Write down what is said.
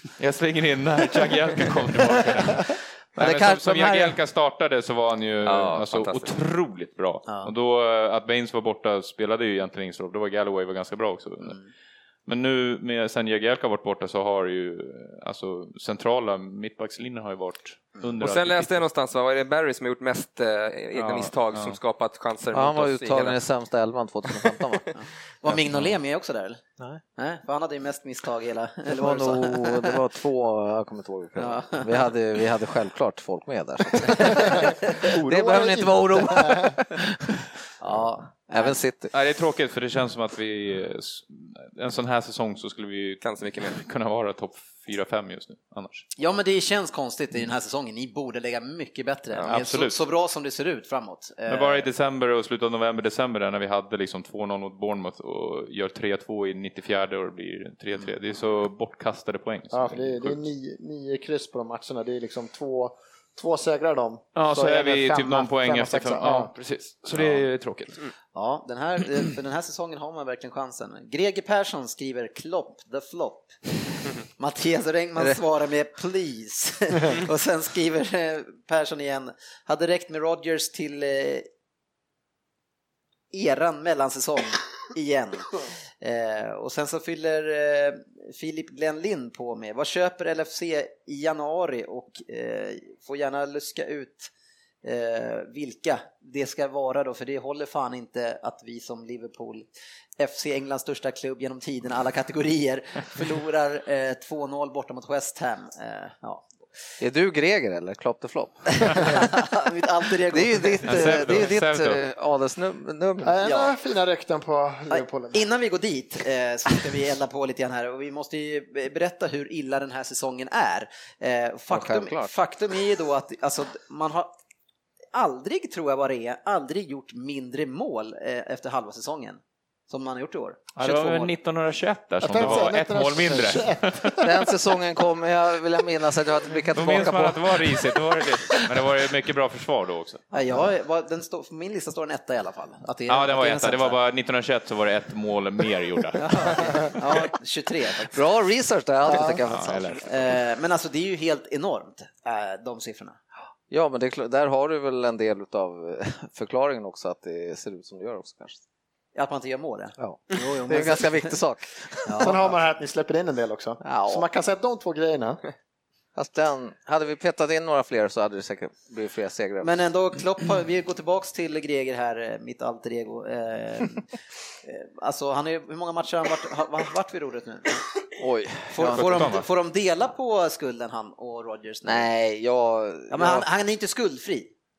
Jag slänger in när Jagielka kommer tillbaka. Nej, men som kanske- som de här- Jagielka startade så var han ju alltså, fantastiskt. otroligt bra. Och då, eh, att Baines var borta spelade ju egentligen ingen roll. Då var Galloway var ganska bra också. Men nu med, sen Jagielka varit borta så har ju eh, alltså, centrala mittbackslinjen har ju varit under Och sen läste jag någonstans, va, var det Barry som har gjort mest eh, egna Ja, misstag ja. som skapat chanser ja, han mot var oss i uttagen hela... i sämsta elvan 2015 va? Var Mignolet med också där eller? Nej. Nej, för han hade ju mest misstag i hela... Det Eller var vad du sa. nog, det var två, jag kommer inte ihåg vilka det var. vi hade, vi hade självklart folk med där. så att- Oroa Det behöver ni dig inte vara oroliga. Ja, även City. Nej, det är tråkigt för det känns som att vi eh, s- en sån här säsong så skulle vi ju Kan så mycket mer. kunna vara topp 4-5 just nu annars. Ja, men det känns konstigt i den här säsongen. Ni borde lägga mycket bättre. Ja, Men absolut. Så, så bra som det ser ut framåt. Men Eh, bara i december och slutet av november, december där när vi hade liksom 2-0 mot Bournemouth och gör 3-2 i 94 och det blir 3-3. Det är så bortkastade poäng. så Mm. Ja, för det är, det är sjukt. nio, nio kryss på de matcherna. Det är liksom två, två segrar dem. Ja, så, är det vi typ femma- någon poäng femma, efter fem. sexa. Ja, precis. Så det är tråkigt. Ja, den här, eh, för den här säsongen har man verkligen chansen. Greger Persson skriver Klopp the flop. Mattias Rengman svarar med please. Och sen skriver eh, Persson igen, hade räckt med Rodgers till eh, eran mellansäsong igen. Eh, och sen så fyller eh, Filip Glenn Lind på med, vad köper LFC i januari och eh, får gärna luska ut eh, vilka det ska vara då, för det håller fan inte att vi som Liverpool, FC Englands största klubb genom tiden, alla kategorier, förlorar eh, 2-0 borta mot West Ham. Eh, ja. Är du Greger eller Klopp the Flop? Mitt alter ego. Det är ju ditt, eh, Ja, Sevdo. det är ju ditt Sevdo. eh, adelsnummer. Nej, Ja. några fina rykten på Leopolden. Innan vi går dit eh, så ska vi elda på lite grann här och vi måste ju berätta hur illa den här säsongen är. Eh, faktum, självklart. faktum är ju då att alltså, man har aldrig, tror jag vad det är, aldrig gjort mindre mål eh, efter halva säsongen som man har gjort i år. Ja, det var 22 väl mål. 1921 där som det tänkte var säga ett mål mindre. 1921. Den säsongen kom, jag vill jag minnas att jag hade blickat Då minns tillbaka man att det på. var risigt, då var det det. men det var ju mycket bra försvar då också. Ja, jag, vad- den står- på min lista står en etta i alla fall. Att det är- Ja, den att var är en etta. Det var sexa. bara 1921 så var det ett mål mer gjorda. Ja, 23 faktiskt. Bra research där, alltid tycker jag. Ja, faktiskt. eller? Eh, Men alltså det är ju helt enormt, eh, de siffrorna. Ja, men det är klart, där har du väl en del av förklaringen också att det ser ut som det gör också kanske. Att man inte gör mål, ja. Ja. Jo, jo, Det är men- en ganska viktig sak. Sen har man här att ni släpper in en del också. Ja. Så man kan säga de två grejerna. Fast den, hade vi petat in några fler så hade det säkert blivit fler segrar. Men ändå, Klopp, har- vi går tillbaks till Greger här, eh, mitt alter ego. Eh, eh, Alltså, han är, hur många matcher har han varit, har- har varit vid rodret nu? Oj. Får, Ja. får, 17, va? de, får de dela på skulden, han och Rodgers? nu? Nej, jag... Ja, men jag han, han är inte skuldfri.